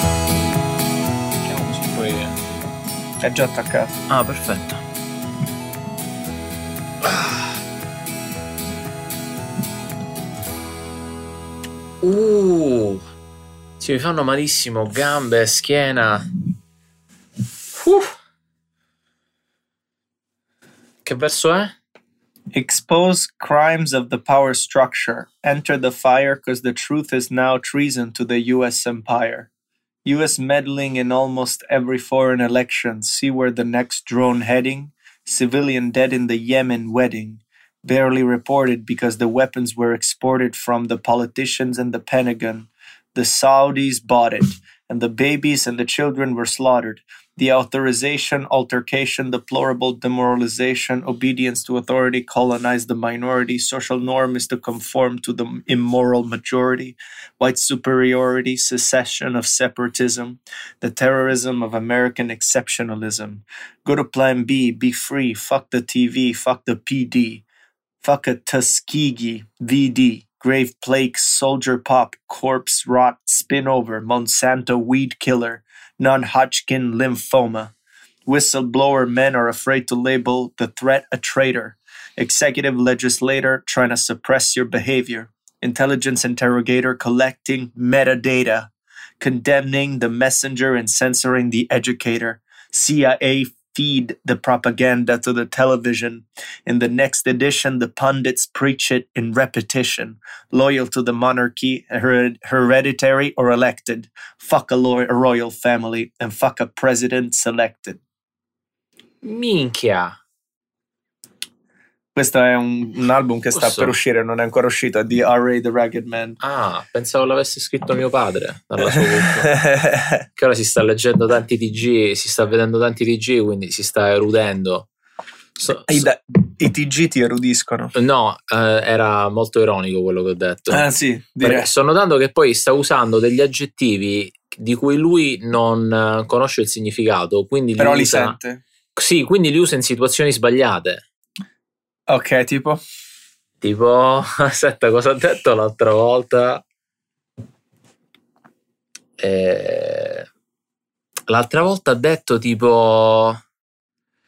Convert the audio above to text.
Mettiamo così poi è già attaccato. Ah, perfetto. Uh, si mi fanno malissimo gambe, schiena. Uh. Che verso è? Expose crimes of the power structure. Enter the fire cause the truth is now treason to the US empire. US meddling in almost every foreign election. See where the next drone heading. Civilian dead in the Yemen wedding. Barely reported because the weapons were exported from the politicians and the Pentagon. The Saudis bought it, and the babies and the children were slaughtered. The authorization, altercation, deplorable demoralization, obedience to authority, colonize the minority, social norm is to conform to the immoral majority, white superiority, secession of separatism, the terrorism of American exceptionalism. Go to plan B, be free, fuck the TV, fuck the PD, fuck a Tuskegee, VD. Grave Plague, Soldier Pop, Corpse Rot, Spinover, Monsanto Weed Killer, Non Hodgkin Lymphoma. Whistleblower men are afraid to label the threat a traitor. Executive legislator trying to suppress your behavior. Intelligence interrogator collecting metadata. Condemning the messenger and censoring the educator. CIA feed the propaganda to the television. In the next edition, the pundits preach it in repetition. Loyal to the monarchy, hered- hereditary or elected. Fuck a, lo- a royal family and fuck a president selected. Minchia. Questo è un, un album che sta Questo- per uscire, non è ancora uscito, è di R.A. The Ragged Man. Ah, pensavo l'avesse scritto mio padre dalla sua cucca. Che ora si sta leggendo tanti TG, si sta vedendo tanti TG, quindi si sta erudendo. So- I, so- da- i TG ti erudiscono. no, eh, era molto ironico quello che ho detto. Ah sì, Perché direi. sto notando che poi sta usando degli aggettivi di cui lui non eh, conosce il significato, quindi Però li usa, sente. sì, quindi li usa in situazioni sbagliate. Ok, tipo... Tipo, aspetta, cosa ha detto l'altra volta? Eh, l'altra volta ha detto tipo,